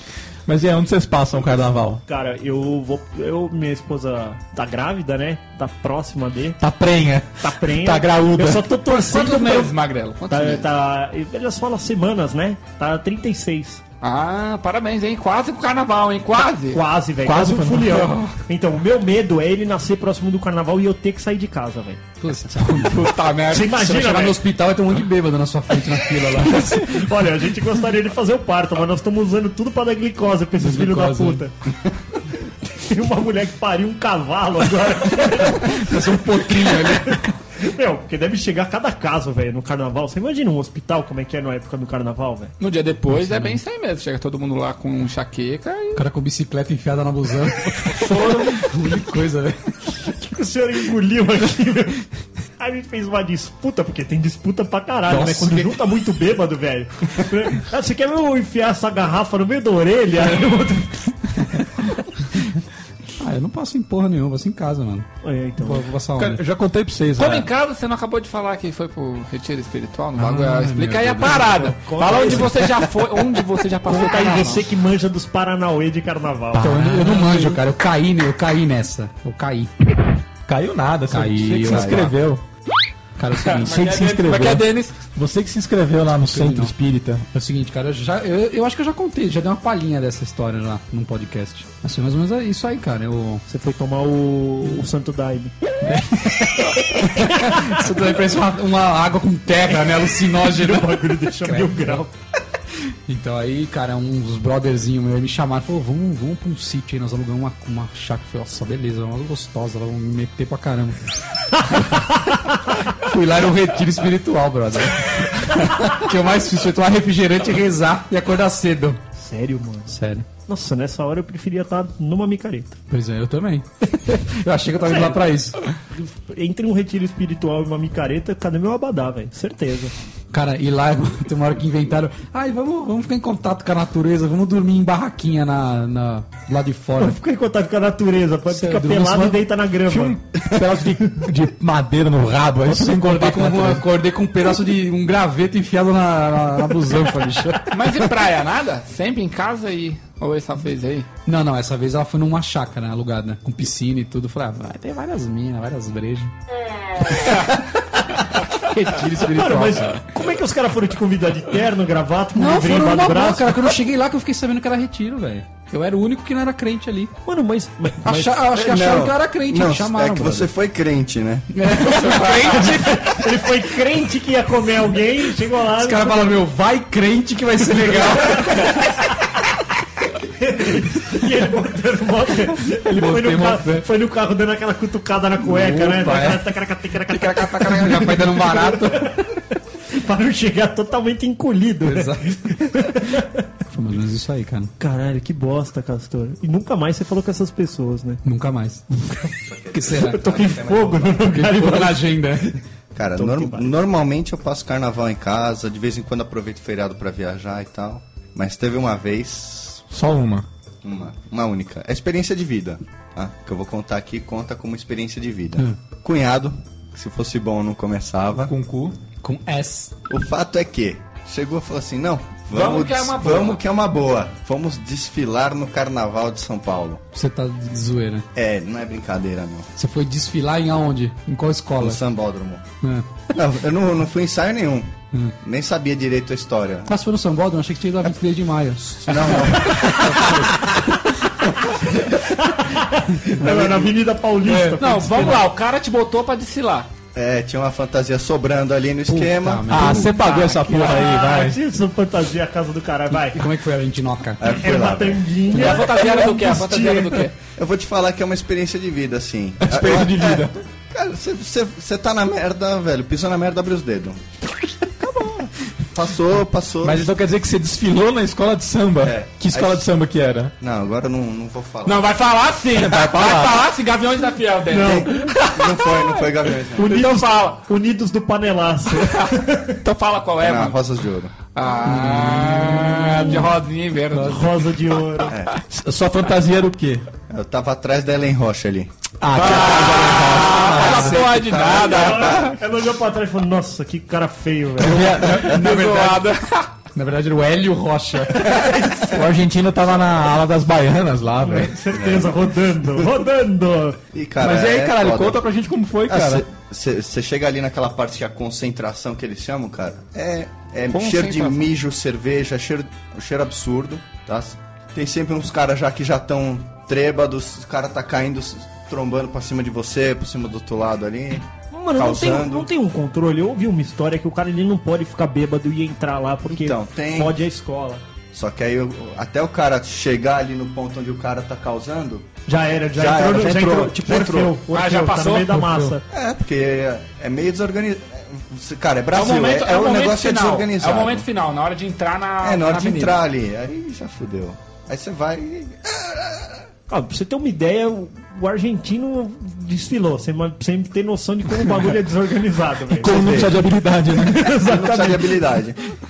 Mas e aí, onde vocês passam o carnaval? Cara, eu vou. Eu, minha esposa tá grávida, né? Tá próxima dele. Tá prenha. Tá prenha. Tá graúda. Eu só tô torcendo Quantos pra. meses, Magrelo? Quantos Tá, meses? tá, elas falam semanas, né? Tá 36. Ah, parabéns, hein? Quase o carnaval, hein? Quase. Quase, velho. Quase Quase um foi no- fulião. Então, o meu medo é ele nascer próximo do carnaval e eu ter que sair de casa, velho. Puta merda. Você Você vai imagina, chegar no velho? hospital e tem um monte de bêbado na sua frente na fila lá. Olha, a gente gostaria de fazer o parto, mas nós estamos usando tudo pra dar glicose né? pra esses filhos da puta. Tem uma mulher que pariu um cavalo agora. um pouquinho ali. Meu, porque deve chegar cada caso, velho, no carnaval. Você imagina um hospital como é que é na época do carnaval, velho? No dia depois é bem isso aí mesmo. Chega todo mundo lá com chaqueca e. O cara com bicicleta enfiada na blusão. Que coisa, velho. que o senhor engoliu aqui, meu? Aí me fez uma disputa, porque tem disputa pra caralho, né? Quando junta muito bêbado, velho. Ah, Você quer eu enfiar essa garrafa no meio da orelha? Aí o outro- Ah, eu não passo em porra nenhuma, vou assim em casa, mano. É, então. Vou, vou passar Cara, onde? eu já contei pra vocês, Como né? em casa, você não acabou de falar que foi pro retiro espiritual no bagulho? Explica aí a parada. Fala onde você já foi, onde você já passou o Conta aí carnaval. você que manja dos Paranauê de carnaval. Então, eu, não- eu não manjo, cara. Eu caí, ne- eu caí nessa. Eu caí. Caiu nada, você- Caiu, você que se caiu. inscreveu. Cara, é o seguinte. Você que se Como é que é, inscreveu. Denis? Você que se inscreveu lá no Centro Espírita. É o seguinte, cara, eu, já, eu, eu acho que eu já contei, já dei uma palhinha dessa história lá num podcast. Assim, mais ou menos é isso aí, cara. Eu... Você foi tomar o, o Santo Daime. Isso daí parece uma, uma água com terra, né? Alucinógeno. O bagulho deixou mil grau. Então aí, cara, uns brotherzinhos meus me chamaram e falou, vamos, vamos pra um sítio aí, nós alugamos uma, uma chácara. Eu falei, nossa, beleza, uma gostosa, vamos me meter pra caramba. Fui lá era um retiro espiritual, brother. o que eu mais fiz foi tomar refrigerante, rezar e acordar cedo. Sério, mano. Sério. Nossa, nessa hora eu preferia estar numa micareta. Pois é, eu também. eu achei que eu tava indo lá pra isso. Entre um retiro espiritual e uma micareta, cadê meu abadá, velho? Certeza. Cara, e lá tem uma hora que inventaram. Ai, vamos, vamos ficar em contato com a natureza, vamos dormir em barraquinha na, na, lá de fora. Fica em contato com a natureza, pode Sério, ficar dormi pelado só- e deita na grama. um Pedaço de, de madeira no rabo. Aí você engordou Acordei com com, um, uma... acordei com um pedaço de um graveto enfiado na, na, na busanfa, bicho. Mas e praia, nada? Sempre em casa e. Ou essa vez aí? Não, não, essa vez ela foi numa chácara né, alugada, com piscina e tudo. Eu Falei, ah, vai, tem várias minas, várias brejas. Retiro Cara, espiritual. mas cara. como é que os caras foram te convidar de terno, gravata, com Não, livrinho foram embaixo numa do boa, braço? cara. Quando eu cheguei lá que eu fiquei sabendo que era retiro, velho. Eu era o único que não era crente ali. Mano, mas. mas- Acha- ah, acho que acharam que É eu era crente, não, me chamaram. É que brother. você foi crente, né? Ele foi crente que ia comer alguém, chegou lá. Os caras falam, meu, vai crente que vai ser legal. E ele botando mó fé. Ele foi Botei no, mó carro, fé. foi no carro dando aquela cutucada na cueca, né? Opa, é. Tacaraca, tacaraca, Cara, tacaraca, cara, cara, cara, Já vai dando um barato. Pra não chegar totalmente encolhido. né? Foi mais ou menos é isso aí, cara. Caralho, que bosta, Castor. E nunca mais você falou com essas pessoas, né? Nunca mais. O que será? Eu toquei fogo né? no lugar e Ficou na agenda. Cara, norm- normalmente eu passo carnaval em casa, de vez em quando aproveito o feriado pra viajar e tal. Mas teve uma vez, Só uma. uma, uma única. É experiência de vida, tá? Que eu vou contar aqui, conta como experiência de vida. Cunhado, que se fosse bom não começava. Com cu. Com S. O fato é que chegou e falou assim: não, vamos, Vamos que é des- uma boa." vamos que é uma boa. Vamos desfilar no carnaval de São Paulo. Você tá de zoeira. É, não é brincadeira, não. Você foi desfilar em aonde? Em qual escola? No sambódromo. É. Não, eu não, não fui em ensaio nenhum. Nem sabia direito a história. Ah, você foi no São Baldwin? Achei que tinha ido lá 23 de maio. Não, não. Não, na Avenida Paulista. Não, vamos lá, o cara te botou pra desfilar. É, tinha uma fantasia sobrando ali no esquema. Ah, você pagou essa é porra aí, vai. Isso, fantasia, casa do caralho, vai. E como é que foi a Lindinoca? Aí eu fui Era lá, uma velho. E tanguinha. a fantasia era do quê? A fantasia era do quê? Eu vou te falar que é uma experiência de vida, assim. Experiência de vida. É, cara, você tá na merda, velho. Pisou na merda, abre os dedos. Acabou. Passou, passou. Mas então quer dizer que você desfilou na escola de samba? É. Que escola Aí- de samba que era? Não, agora eu não, não vou falar. Não, vai falar sim. Vai falar, sim, Gaviões da Fiel, Débora. Não foi, não foi Gaviões, não. Unidos, Então Unidos do panelaço. Então fala qual é, Não, mano. Rosas de Ouro. Ah, de rosinha e verde. Rosa de ouro. É. S- Sua fantasia era o quê? Eu tava atrás da Ellen Rocha ali. Ela porra é de nada. Ela, ela olhou pra trás e falou, nossa, que cara feio, velho. Na verdade, é Na verdade era o Hélio Rocha. O argentino tava na ala das baianas lá, velho. Certeza, rodando, rodando. E, cara, Mas e aí, é caralho, foda. conta pra gente como foi, Ah, Assim, cara. Você chega ali naquela parte que é a concentração que eles chamam, cara, é, é Concentração. cheiro de mijo, cerveja, cheiro, um cheiro absurdo, tá? Tem sempre uns caras já que já estão trêbados, os caras tá caindo, s- trombando pra cima de você, por cima do outro lado ali. Mano, não tem, causando. não tem um controle. Eu ouvi uma história que o cara ele não pode ficar bêbado e entrar lá porque Então, tem- fode a escola. Só que aí, eu- até o cara chegar ali no ponto onde o cara tá causando, Já era, já, Já entrou, era, já já entrou, entrou, tipo já entrou. Orfeu, Orfeu, Ah, já tá passou? no meio da Orfeu. massa. é, porque é, é meio desorganizado. Cara, é é o Brasil, é, momento, é é o um momento negócio é final. É desorganizado. o momento final, na hora de entrar na. É, na hora de avenida. entrar ali, aí já fudeu. Aí você vai e Ah, pra você ter uma ideia, o o argentino desfilou, sem, ma- sem ter noção de como o bagulho é desorganizado, velho. Como não precisa de habilidade, né? Ele não precisa de habilidade.